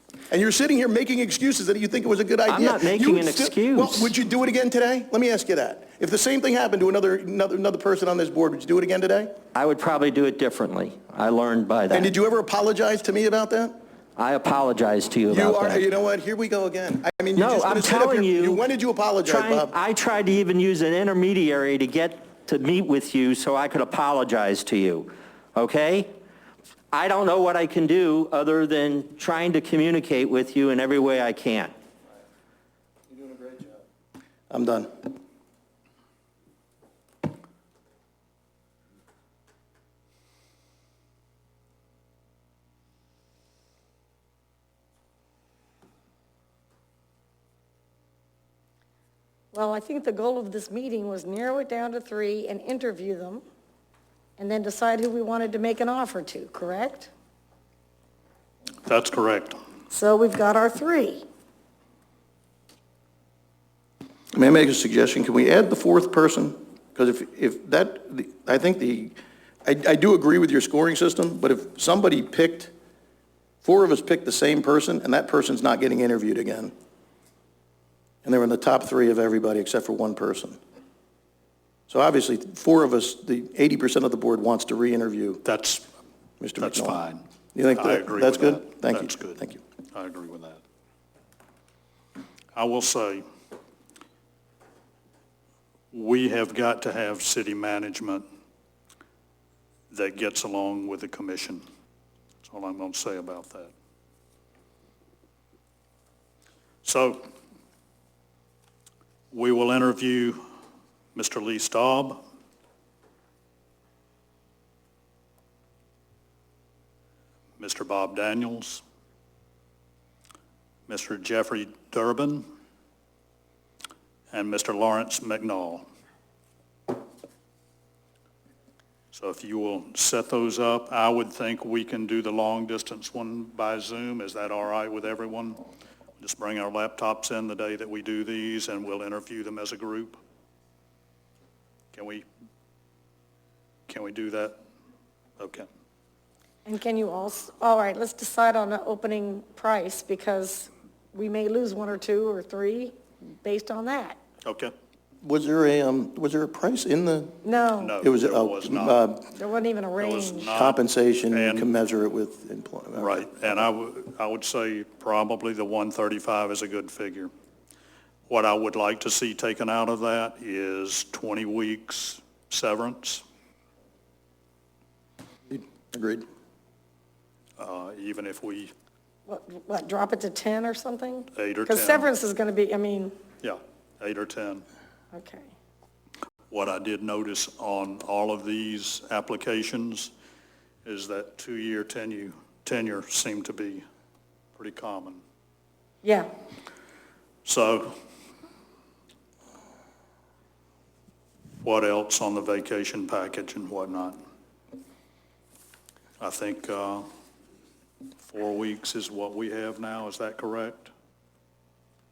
And you're sitting here making excuses that you think it was a good idea. not You making would an still- Well, excuse. would you do it again today? Let me ask you that. If the same thing happened to another, another, another person on this board, would you do it again today? I would probably do it differently. I learned by And did that. you ever apologize to me about that? I apologize to you You about are, you that. know what, here we go again. I mean, you're No, just I'm gonna sit up telling here- you. When did you apologize, trying- Bob? I tried to even use an intermediary to get to meet with you so I could apologize to you, okay? I don't know what I can do other than trying to communicate with you in every way I can. I'm done. Well, I think the goal of this meeting was narrow it down to three and interview them, and then decide who we wanted to make an offer to, correct? That's correct. So we've got our three. May I make a suggestion? Can we add the fourth person? Because if, if that, the- I think the, I, I do agree with your scoring system, but if somebody picked, four of us picked the same person, and that person's not getting interviewed again. And they were in the top three of everybody except for one person. So obviously, four of us, the 80% of the board wants to re-interview That's, Mr. McNaught. that's fine. You think I that- agree that's with good? that. Thank you. That's good. Thank you. I agree with that. I will say, we have got to have city management that gets along with the commission. That's all I'm going to say about that. So we will interview Mr. Lee Staub. Mr. Bob Daniels, Mr. Jeffrey Durbin, and Mr. Lawrence McNall. So if you will set those up, I would think we can do the long-distance one by Zoom. Is that all right with everyone? Just bring our laptops in the day that we do these, and we'll interview them as a group. Can we, can we do that? Okay. And can you also, all right, let's decide on the opening price, because we may lose one or two or three based on that. Okay. Was there a, um, was there a price in the? No, No, It was, there uh, was not. uh, there wasn't even a was range. not. compensation Uh, And- commensurate with employment. Right, and I would, I would say probably the 135 is a good figure. What I would like to see taken out of that is 20 weeks severance, Agreed. uh, even if we, What, what, drop it to 10 or something? Eight or Because 10. severance is going to be, I mean, yeah, eight or 10. okay. What I did notice on all of these applications is that two-year tenure, tenure seemed to be pretty common. Yeah, So what else on the vacation package and whatnot? I think uh, four weeks is what we have now, is that correct?